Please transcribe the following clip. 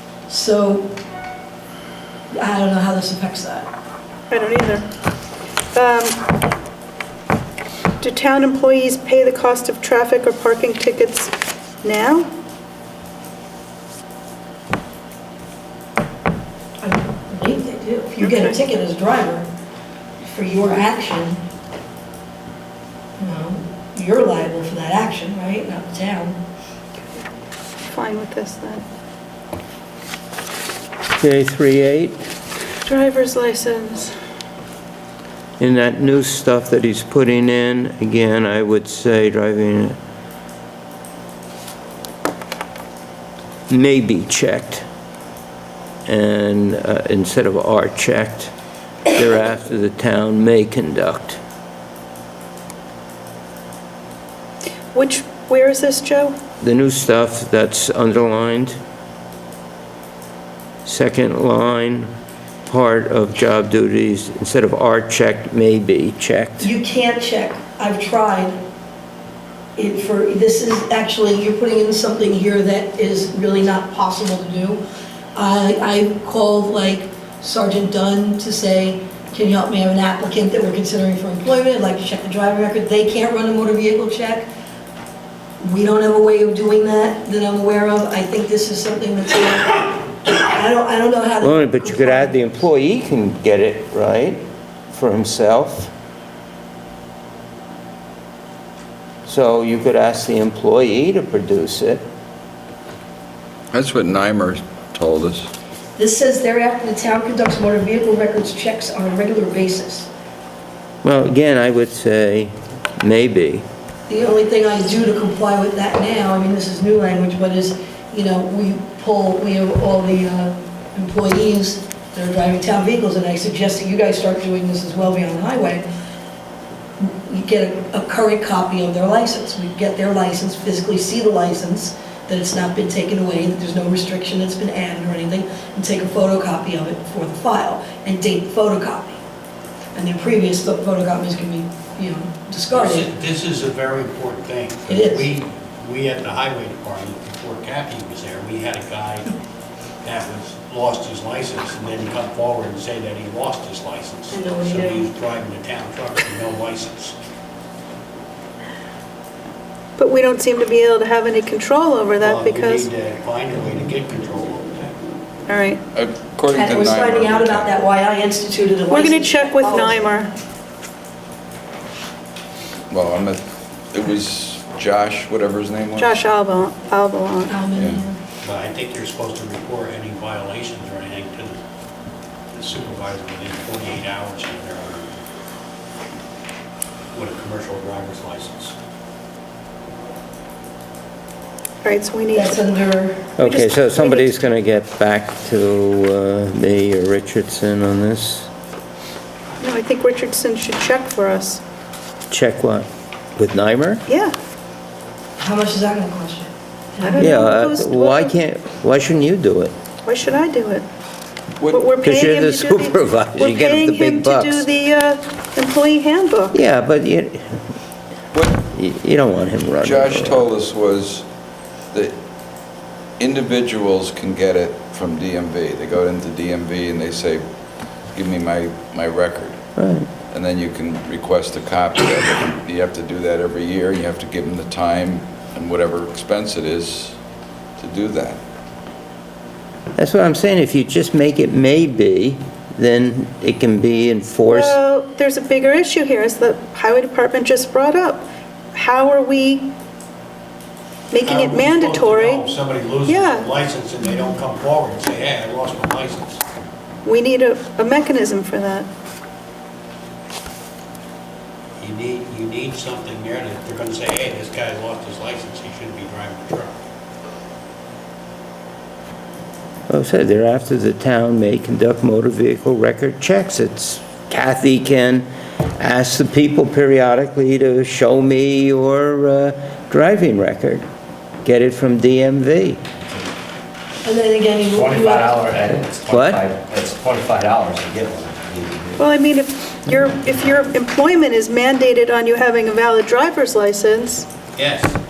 So, I don't know how this affects that. I don't either. Um, Do town employees pay the cost of traffic or parking tickets now? I believe they do. If you get a Okay. ticket as a driver for your action, you know, you're liable for that action, right? Not the town. Fine with this then. J38, Driver's license. in that new stuff that he's putting in, again, I would say driving may be checked, and uh, instead of are checked, thereafter the town may conduct. Which, where is this, Joe? The new stuff that's underlined, second line, part of job duties, instead of are checked, may be checked. You can't check. I've tried it for, this is actually, you're putting in something here that is really not possible to do. I, I called like Sergeant Dunn to say, can you help me? I have an applicant that we're considering for employment. I'd like to check the driver record. They can't run a motor vehicle check. We don't have a way of doing that that I'm aware of. I think this is something that's, I don't, I don't know how to. Well, but you could add, the employee can get it, right, for himself? So you could ask the employee to produce it. That's what Nimer told us. This says thereafter, the town conducts motor vehicle records checks on a regular basis. Well, again, I would say maybe. The only thing I do to comply with that now, I mean, this is new language, but is, you know, we pull, we have all the uh, employees that are driving town vehicles, and I suggest that you guys start doing this as well beyond the highway. You get a- a current copy of their license. We get their license, physically see the license, that it's not been taken away, that there's no restriction that's been added or anything, and take a photocopy of it for the file, and date the photocopy. And their previous pho- photocopies can be, you know, discarded. This is- This is a very important thing. 'cause It is. We, we at the highway department, before Kathy was there, we had a guy that was, lost his license, and then he come forward and say that he lost his license. And no one So he knew. was driving a town truck with no license. But we don't seem to be able to have any control over Well, that because, We need to find a way to get control over that. all right. According to And we're finding Nimer, out about that, why I instituted a license. We're going to check with policy. Nimer. well, I'm a, it was Josh, whatever his name was. Josh Alba- Albalon. How many? Yeah. But I think you're supposed to report any violations or anything to the supervisor within 48 hours of their, with a commercial driver's license. All right, so we need, That's under, Okay, so somebody's going to get back to uh, me or Richardson on this. no, I think Richardson should check for us. Check what? With Nimer? Yeah. how much is that gonna cost you? I don't Yeah, know uh, who's- why can't, why shouldn't you do it? Why should I do it? What- But we're 'Cause paying you're him the to do the- supervisor, you get the big We're paying him to do bucks. the uh, employee handbook. Yeah, but you, What you you don't want him running. Josh around. told us was that individuals can get it from DMV. They go into DMV and they say, give me my, my record. Right. And then you can request a copy of it. You have to do that every year, you have to give them the time and whatever expense it is to do that. That's what I'm saying, if you just make it maybe, then it can be enforced. Well, there's a bigger issue here, as the highway department just brought up. How are we making How it are we supposed to know if mandatory? Somebody loses Yeah. their license and they don't come forward and say, hey, I lost my license. We need a, a mechanism for that. You need, you need something there that they're gonna say, hey, this guy lost his license, he shouldn't be driving a truck. Well, I said, Oh, thereafter, the town may conduct motor vehicle record checks. It's Kathy can ask the people periodically to show me your uh, driving record. Get it from DMV. And then again, you. you have- Twenty-five dollar, it's What? twenty-five, it's twenty-five dollars to get one. Well, I mean, if your, if your employment is mandated on you having a valid driver's license, Yes,